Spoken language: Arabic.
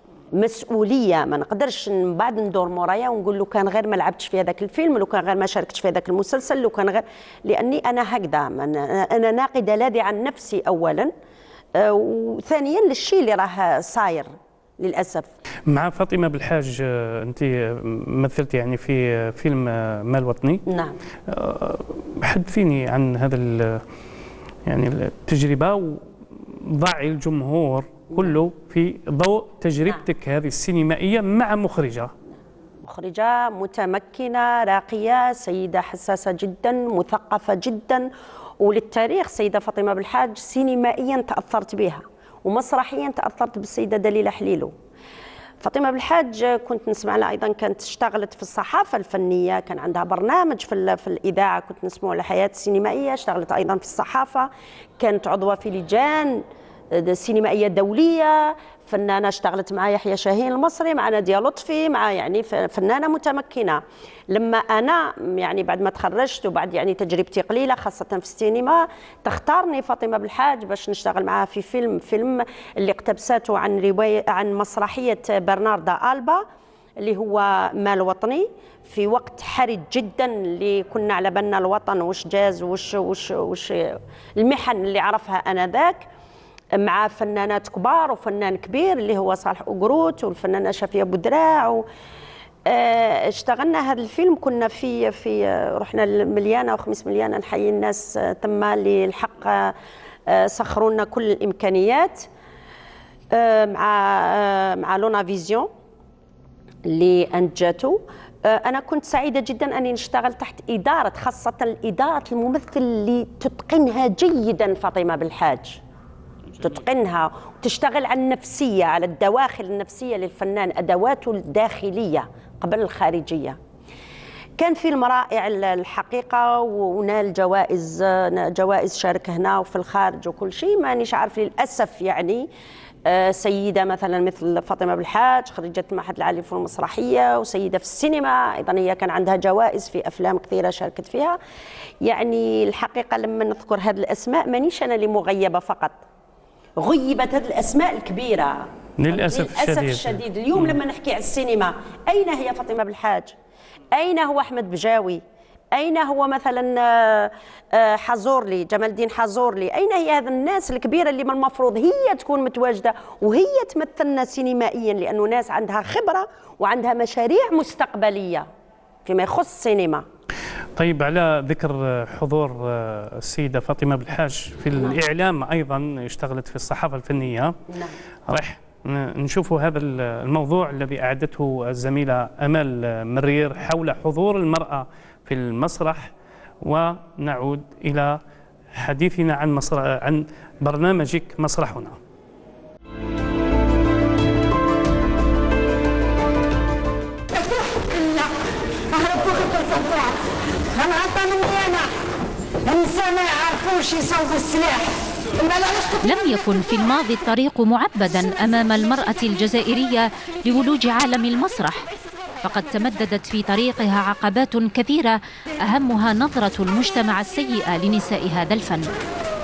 مسؤولية. ما نقدرش من بعد ندور مورايا ونقول له كان غير ما لعبتش في هذاك الفيلم لو كان غير ما شاركتش في هذاك المسلسل لو كان غير لأني أنا هكذا أنا ناقدة لاذي عن نفسي اولا. آه، وثانيا للشيء اللي راه صاير للأسف. مع فاطمة بالحاج آه، انت مثلت يعني في فيلم آه، مال وطني. نعم. حدثيني عن هذا يعني التجربة وضعي الجمهور كله في ضوء تجربتك هذه السينمائية مع مخرجة. مخرجة متمكنة راقية سيدة حساسة جدا مثقفة جدا. وللتاريخ سيدة فاطمة بالحاج سينمائيا تأثرت بها ومسرحيا تأثرت بالسيدة دليلة حليلو. فاطمة بالحاج كنت نسمع لها أيضا كانت اشتغلت في الصحافة الفنية كان عندها برنامج في, في الإذاعة كنت نسمعه لحياة السينمائية اشتغلت أيضا في الصحافة. كانت عضوة في لجان سينمائيه دوليه فنانه اشتغلت مع يحيى شاهين المصري مع ناديه لطفي مع يعني فنانه متمكنه لما أنا يعني بعد ما تخرجت وبعد يعني تجربتي قليلة خاصة في السينما تختارني فاطمة بالحاج باش نشتغل معها في فيلم فيلم اللي اقتبسته عن رواية عن مسرحية برناردا ألبا اللي هو مال وطني. في وقت حرج جدا اللي كنا على بالنا الوطن وش جاز وش وش وش المحن اللي عرفها آنذاك. مع فنانات كبار وفنان كبير اللي هو صالح أقروت والفنانة شافية بودراع و آه، اشتغلنا هذا الفيلم. كنا في في رحنا لمليانه وخميس مليانه نحيي الناس آه، تم للحق آه، سخروا لنا كل الإمكانيات مع مع لونا فيزيون اللي انجته أنا كنت سعيدة جدا أني نشتغل تحت إدارة خاصة اداره الممثل اللي تتقنها جيدا فاطمة بالحاج. تتقنها وتشتغل على النفسية على الدواخل النفسية للفنان أدواته الداخلية قبل الخارجية. كان فيلم رائع الحقيقة ونال جوائز جوائز شارك هنا وفي الخارج وكل شيء. مانيش عارف للأسف يعني آه، سيدة مثلا مثل فاطمة بالحاج خريجة معهد العالي في المسرحية وسيدة في السينما. أيضا هي كان عندها جوائز في أفلام كثيرة شاركت فيها. يعني الحقيقة لما نذكر هذه الأسماء مانيش أنا اللي مغيبة فقط. غيبت هذه الأسماء الكبيرة. للأسف, للأسف الشديد. الشديد. اليوم لما نحكي على السينما أين هي فاطمة بالحاج أين هو أحمد بجاوي؟ أين هو مثلا آه، آه، حزورلي جمال الدين حزورلي؟ أين هي هذه الناس الكبيرة اللي من المفروض هي تكون متواجدة وهي تمثلنا سينمائيا؟ لأنه ناس عندها خبرة وعندها مشاريع مستقبلية فيما يخص السينما. طيب على ذكر حضور آه، السيدة فاطمة بالحاج في الإعلام أيضا اشتغلت في الصحافة الفنية. نعم. راح نشوف هذا الموضوع الذي أعدته الزميلة أمال مرير حول حضور المرأة في المسرح. ونعود إلى حديثنا عن عن برنامجك مسرحنا. ما يعرفوش يصوبوا السلاح. لم يكن في الماضي الطريق معبدا أمام المرأة الجزائرية لولوج عالم المسرح. فقد تمددت في طريقها عقبات كثيرة أهمها نظرة المجتمع السيئة لنساء هذا الفن.